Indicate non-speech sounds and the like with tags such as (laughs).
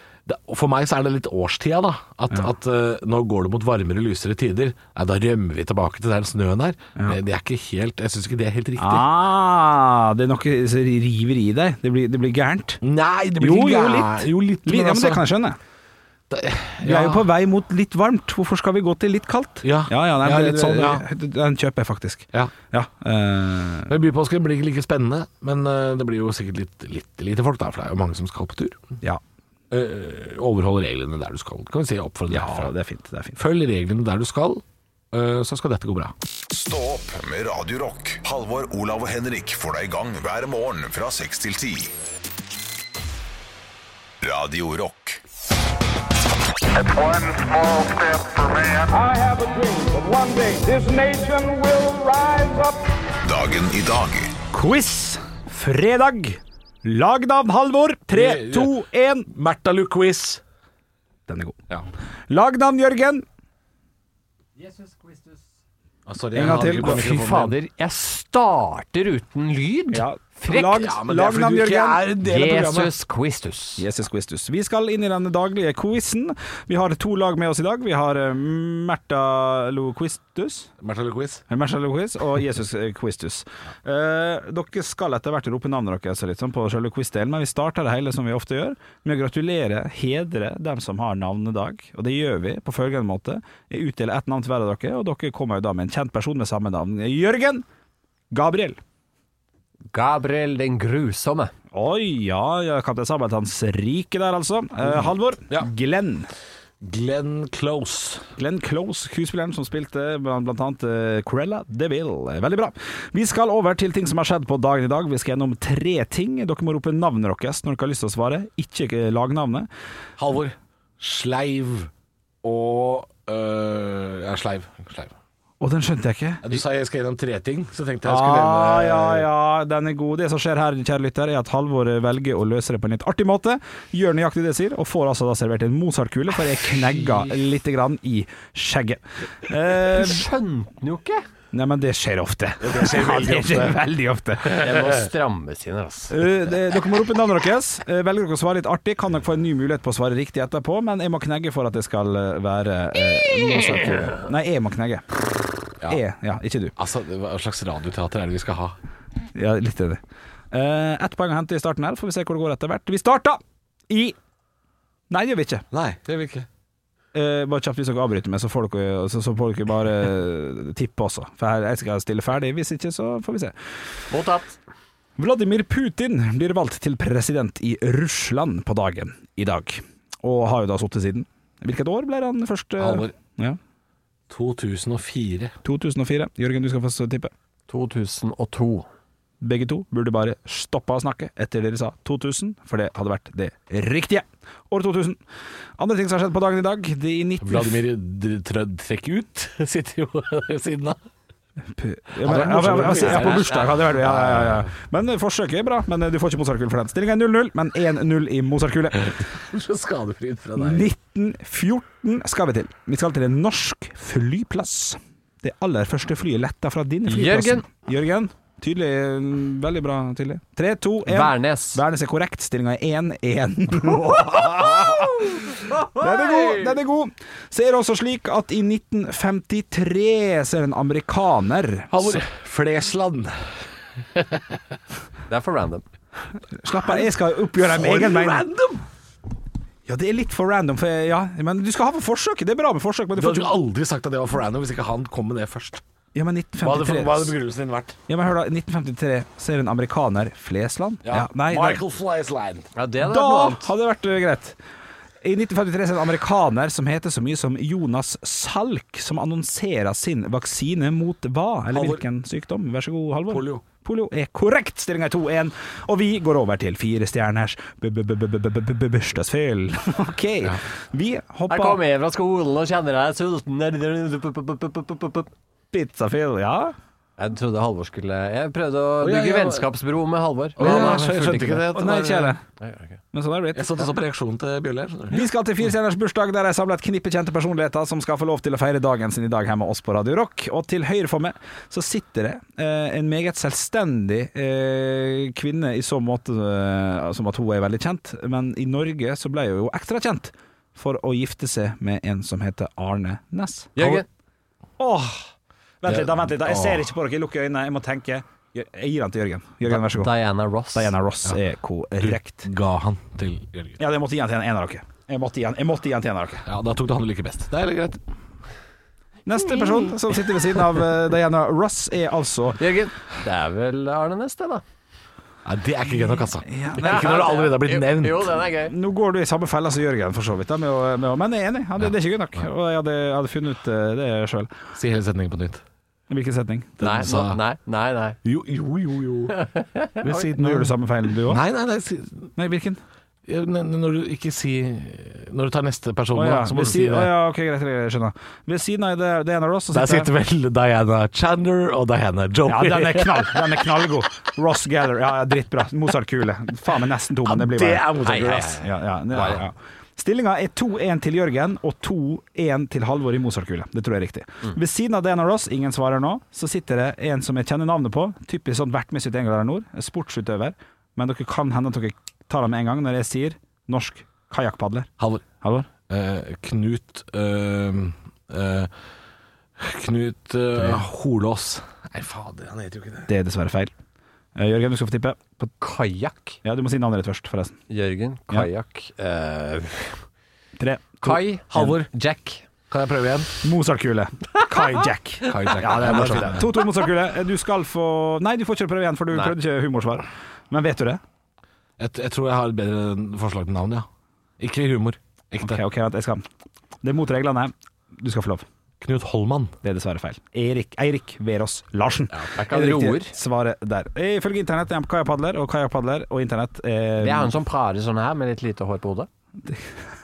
det, for meg så er det litt årstida, da. At, at eh, nå går det mot varmere, lysere tider. Nei, da rømmer vi tilbake til den snøen der. Det, det er ikke helt Jeg syns ikke det er helt riktig. Ah, det er noe som river i deg. Det blir, det blir gærent. Nei, det blir Jo, ikke jo, gæ- litt. Jo, litt, altså. Litt, ja, men det kan jeg skjønne. Vi ja. er jo på vei mot litt varmt. Hvorfor skal vi gå til litt kaldt? Ja. ja, nei, Ja, men litt sånn, ja. det- Den kjøper jeg faktisk. Ja. Ja, eh, Men Bypåsken blir ikke like spennende, men eh, det blir jo sikkert litt, litt lite folk der, for det er jo mange som skal på tur. ja. Eh, Overhold reglene der du skal, kan vi si oppfordre ja derfra. det er fint. Det er fint. Følg reglene der du skal, eh, så skal dette gå bra. Stå opp med Radio Rock. Halvor, Olav og Henrik får deg i gang hver morgen fra 6 til 10. Radio Rock. One small step for man. I have a dream that one day this nation will rise up. Dagen i dag. Quiz fredag. Lag navn, Halvor. Tre, to, én. Märtha Lucquiz. Den er god. Ja. Lag navn, Jørgen. Ah, sorry, En gang til. Fy fader, jeg starter uten lyd. Ja. Frekk. Lag, Ja, men det er lag fordi navn, du ikke Jørgen. er en del av programmet. Jesus Christus. Jesus Christus. Vi skal inn i den daglige quizen. Vi har to lag med oss i dag. Vi har eh, Märtha Loquistus Märtha Lucquiz. Märtha Loquist og Jesus eh, Christus. Eh, dere skal etter hvert rope navnet deres litt sånn på selve quiz-delen, men vi starter det hele som vi ofte gjør, med å gratulere, hedre dem som har navnedag. Og det gjør vi på følgende måte. Jeg utdeler ett navn til hver av dere, og dere kommer jo da med en kjent person med samme navn. Jørgen Gabriel. Gabriel den grusomme. Oi, ja, ja Kaptein Sabeltanns rike der, altså. Eh, Halvor. Ja. Glenn. Glenn Close. Glenn Close, skuespilleren som spilte blant blant annet eh, Cruella DeVille. Veldig bra. Vi skal over til ting som har skjedd på dagen i dag. Vi skal gjennom tre ting. Dere må rope navnet deres når dere har lyst til å svare, ikke eh, lagnavnet. Halvor. Sleiv og øh, Ja, sleiv. sleiv. Å, den skjønte jeg ikke. Ja, Du sa jeg skal gjennom tre ting, så tenkte jeg jeg skulle Ja, nevne ja, ja, den er god. Det som skjer her, kjære lytter, er at Halvor velger å løse det på en litt artig måte. Gjør nøyaktig det jeg sier, og får altså da servert en Mozart-kule, for jeg knegga lite grann i skjegget. (laughs) Eh, Skjønte den jo ikke! nei, men det skjer ofte. Det (laughs) skjer veldig Det skjer ofte. veldig ofte. Det (laughs) må strammes inn, altså. Eh, det- dere må rope navnet deres. Eh, velger dere å svare litt artig, kan dere få en ny mulighet på å svare riktig etterpå, men jeg må knegge for at det skal eh, være eh, noe sagt. Nei, jeg må knegge. E, ja, ikke du. Altså, hva slags radioteater er det vi skal ha? Ja, litt enig. Eh, Ett poeng å hente i starten her, får vi se hvor det går etter hvert. Vi starta i Nei, det gjør vi ikke. Nei, det vil vi ikke. Eh, bare kjapt hvis dere avbryter meg, så får dere, så, så får dere bare eh, tippe også. For her, jeg skal stille ferdig. Hvis ikke, så får vi se. Mottatt. Vladimir Putin blir valgt til president i Russland på dagen i dag, og har jo da sittet siden. Hvilket år ble han først? eh, Halvor. Ja, 2004. 2004. Jørgen, du skal få s- tippe. 2002. Begge to burde bare stoppe å snakke etter dere sa 2000, for det hadde vært det riktige. År 2000. Andre ting som har skjedd på dagen i dag. Det i 19... Vladimir Dr- Trødd trekk ut (laughs) sitter jo ved siden av. Ja, men, ja, ja, ja, ja, ja, på bursdag hadde det vært ja, ja, ja. Men eh, forsøket er bra, men eh, du får ikke Mozart-kule for den. Stillinga er 0-0, men 1-0 i Mozart-kule. (laughs) Så skadefryd fra deg. 1914 skal vi til. Vi skal til en norsk flyplass. Det aller første flyet letta fra din flyplass. Jørgen. Jørgen. Tydelig. mm, Veldig bra. tydelig. Tre, to, én. Værnes. Værnes er korrekt. Stillinga (laughs) er 1-1. Den er god! den er god Så er det også slik at i 1953 så er det en amerikaner Halvor Flesland. Det er for random. Slapp av, jeg skal oppgjøre en egen mening. random! Ja, det er litt for random, for, ja, men du skal ha for forsøk. Det er bra med forsøk, men Du du får hadde jo ikke aldri sagt at det var for random hvis ikke han kom med det først. Ja, men Hva hadde, 1953 hva hadde begrunnelsen din vært? Ja, men hør da, 1953 ser en amerikaner Flesland? Ja, nei, nei. Michael Flesland. Ja, det hadde Da vært noe annet. hadde det vært eh, greit. I 1953 ser en amerikaner som heter så mye som Jonas Salk, som annonserer sin vaksine mot hva? Eller Halvor. hvilken sykdom? Vær så god, Halvor. Polio. Polio er korrekt. Stillinga er 2-1. Og vi går over til fire stjerners bu- bu- bu- bu- bu- bu- bu- bu- bursdagsfyll. (laughs) OK. Vi Jeg kommer hopper hjem fra skolen og kjenner jeg er sulten. pizzafyll, ja. Jeg trodde Halvor skulle Jeg prøvde å ja, bygge ja. vennskapsbro med Halvor. Å, ja, men han jeg skjønte fulgte ikke det. Det Å, nei, var- eh, ikke heller. Nei, ok. Men sånn er det Jeg blitt. satte også på reaksjonen til Bjørle. her, skjønner du. Vi skal til firestjerners bursdag, der jeg samla et knippe kjente personligheter som skal få lov til å feire dagen sin i dag her med oss på Radio Rock. Og til høyre for meg så sitter det eh, en meget selvstendig eh, kvinne i så måte eh, som at hun er veldig kjent, men i Norge så ble hun jo ekstra kjent for å gifte seg med en som heter Arne Næss. Jørgen. Åh, vent litt, da, vent litt. da Jeg ser ikke på dere, jeg lukker øynene, jeg må tenke. Jeg gir den til Jørgen. Jørgen, vær så god. Diana Ross. Diana Ross er korrekt. Ga han til Jørgen. Ja, jeg måtte gi den til en av dere. Jeg måtte gi den- jeg måtte gi den til en av dere. Ja, da tok det han like best. Det er greit. Neste person som sitter ved siden av eh, Diana Ross, er altså Jørgen. Det er vel Arne Næss, det, da. Nei, det er ikke gøy nok, altså. Ikke når det allerede har blitt nevnt. Jo, jo, den er gøy. Nå går du i samme fella som Jørgen, for så vidt. Da, med å, med å, men jeg er enig, ja, det, det er ikke godt nok. Og jeg hadde, jeg hadde funnet ut eh, det sjøl. Si hele setningen på nytt. Hvilken setning? Nei, sa- nå- nei, nei. nei. Jo, jo, jo. jo. Ved siden Nå gjør av du samme feil, du òg? Nei, nei, nei. Si, Nei, hvilken? ja, n- n- når du ikke sier Når du tar neste person, Å ja. da, så må Ved du si siden, det. å, ja, ok, greit, greit, greit, skjønner. Ved siden av det- Diana Ross så Der sitter vel Diana Chander og Diana ja, Joey. den er knall, den er knallgod. Ross Geller, ja, ja drittbra. Mozart-kule. Faen meg nesten to, men det blir det bare- er motsatt. Nei, ass. ja, ja, ja, ja. Stillinga er 2-1 til Jørgen og 2-1 til Halvor i Mozart-kule. Det tror jeg er riktig. Ved siden av Diana Ross, ingen svarer nå, så sitter det en som jeg kjenner navnet på. Typisk sånn vert med 71 grader nord. en Sportsutøver. Men dere kan hende at dere tar det med en gang når jeg sier norsk kajakkpadler. Halvor. Halvor? Eh, Knut eh, eh, Knut eh, Holås. Nei, fader, han heter jo ikke det. Det er dessverre feil. Eh, Jørgen, du skal få tippe. På Kajakk. ja, du må si navnet ditt først, forresten. Jørgen. Ja. Kajakk. Eh, Tre. to, Kai. Halvor. Jack. Kan jeg prøve igjen? Mozart-kule. Kajakk. Ja, det er morsomt. 2-2 Mozart-kule. Eh, Du skal få Nei, du får ikke prøve igjen, for du Nei. prøvde ikke humorsvar. Men vet du det? Jeg, jeg tror jeg har et bedre forslag til navn, ja. Ikke humor. Ekte. Ok, ok, vent, jeg skal Det er mot reglene. Du skal få lov. Knut Holman. Det er dessverre feil. Erik, Eirik Verås Larsen. Ja, er ikke han roer? Svaret der. Ifølge internett er han kajapadler, og kajapadler og internett eh, Det er han som prater sånn her, med litt lite hår på hodet.